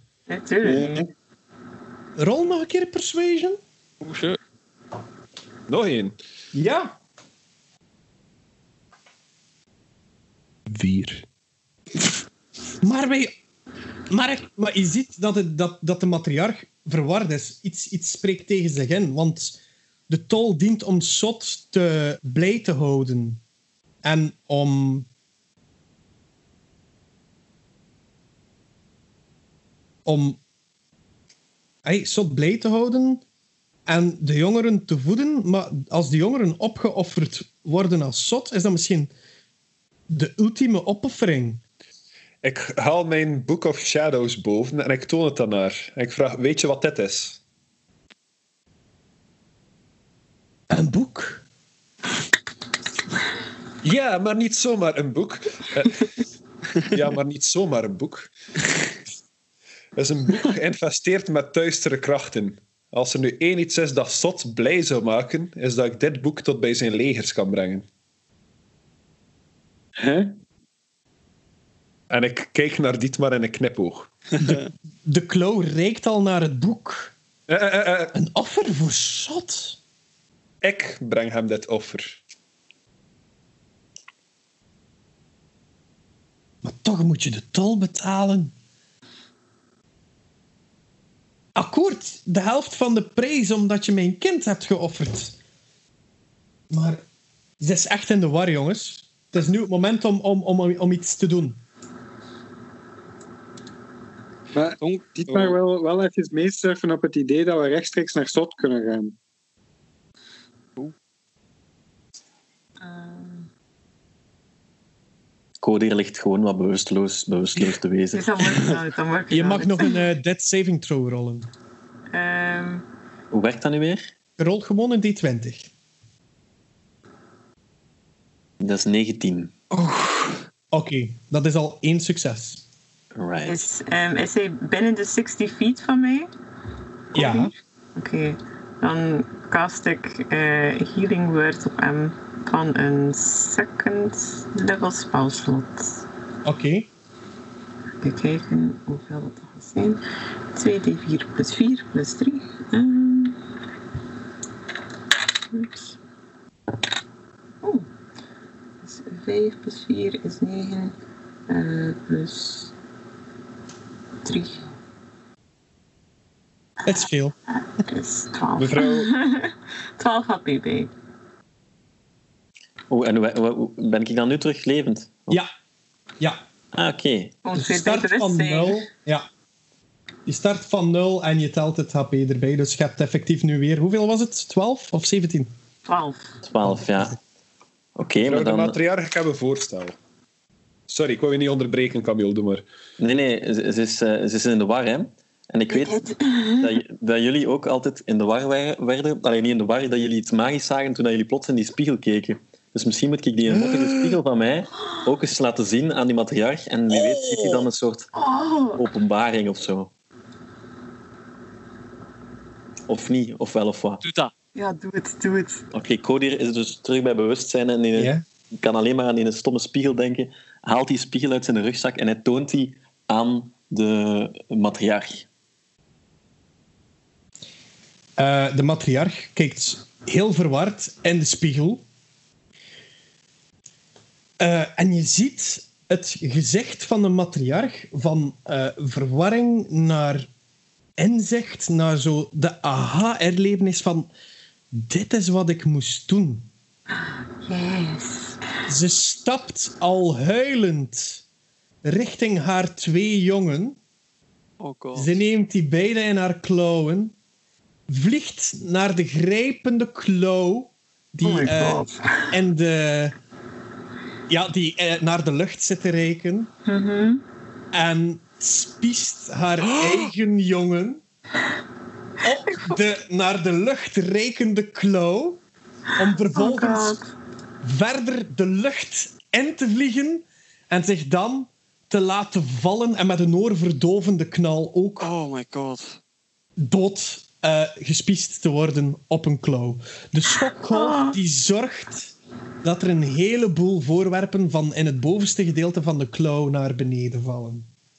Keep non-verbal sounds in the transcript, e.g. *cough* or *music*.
Natuurlijk. Rol nog een keer Persuasion. Oh shit. Nog één. Ja. Vier. *laughs* Maar, wij, maar, maar je ziet dat, het, dat, dat de matriarch verward is. Iets, iets spreekt tegen zich in. Want de tol dient om Sot te blij te houden. En om... Om hey, Sot blij te houden en de jongeren te voeden. Maar als de jongeren opgeofferd worden als Sot, is dat misschien de ultieme opoffering. Ik haal mijn Book of Shadows boven en ik toon het dan naar. En ik vraag, weet je wat dit is? Een boek. Ja, maar niet zomaar een boek. Eh, *laughs* ja, maar niet zomaar een boek. Het is een boek geïnvesteerd met duistere krachten. Als er nu één iets is dat Sot blij zou maken, is dat ik dit boek tot bij zijn legers kan brengen. Hè? En ik kijk naar Dietmar en ik knipoog. De klauw reikt al naar het boek. Eh, eh, eh, eh, Een offer voor Sot. ik breng hem dit offer. Maar toch moet je de tol betalen. Akkoord, de helft van de prijs omdat je mijn kind hebt geofferd. Maar het is echt in de war, jongens. Het is nu het moment om, om, om, om iets te doen. Maar maar oh, wel, wel even meesurfen op het idee dat we rechtstreeks naar Sot kunnen gaan. Codier ligt gewoon wat bewusteloos, bewusteloos te wezen. *laughs* Dus Je mag uit. nog een eh, dead saving throw rollen. Ehm, Hoe werkt dat nu weer? Je rolt gewoon een D20. Dat is 19. Oké, dat is al één succes. Right. Is, ehm, is hij binnen de 60 feet van mij? Ja. Oké, dan cast ik eh, Healing Word op hem van een second level spell slot. Oké. Even kijken hoeveel dat gaat zijn. 2d4 plus 4 plus 3. Ehm. Oeps. Oh. Dus 5 plus 4 is 9. eh, plus 3 Het is veel. is 12. Mevrouw, 12 HP bij. En hoe- hoe- ben ik dan nu terug levend? Ja. Ja. Ah, oké. Dus je start van. 0. Ja. Je start van 0 en je telt het HP erbij. Dus je hebt effectief nu weer... Hoeveel was het? 12 of 17? 12. 12, ja. Oké, maar de dan... matriarch, ik heb een voorstel. Sorry, ik wou je niet onderbreken, Camille, doe maar. Nee, nee, ze, ze is, eh, ze is in de war, hè. En ik weet dat, jullie ook altijd in de war wa- werden. Alleen niet in de war, dat jullie iets magisch zagen toen dat jullie plots in die spiegel keken. Dus misschien moet ik die mottige spiegel van mij ook eens laten zien aan die matriarch. En wie weet ziet hij dan een soort Oh, openbaring of zo. Of niet, of wel of wat. Doe dat. ja, doe het, doe het. Oké, Codir is dus terug bij bewustzijn en kan alleen maar aan die stomme spiegel denken. Haalt die spiegel uit zijn rugzak en hij toont die aan de matriarch. Eh, de matriarch kijkt heel verward in de spiegel. Eh, en je ziet het gezicht van de matriarch van eh, verwarring naar inzicht, naar zo de aha-erlevenis van dit is wat ik moest doen. Yes. Ze stapt al huilend richting haar twee jongen. Oh god. Ze neemt die beide in haar klauwen, vliegt naar de grijpende klauw die Oh my eh, god. in de, ja, die eh, naar de lucht zit te reiken Mhm. en spiest haar eigen jongen op de naar de lucht reikende klauw om Oh vervolgens verder de lucht in te vliegen en zich dan te laten vallen en met een oorverdovende knal ook Oh my god. dood eh, gespiest te worden op een klauw. De schokgolf die zorgt dat er een heleboel voorwerpen van in het bovenste gedeelte van de klauw naar beneden vallen.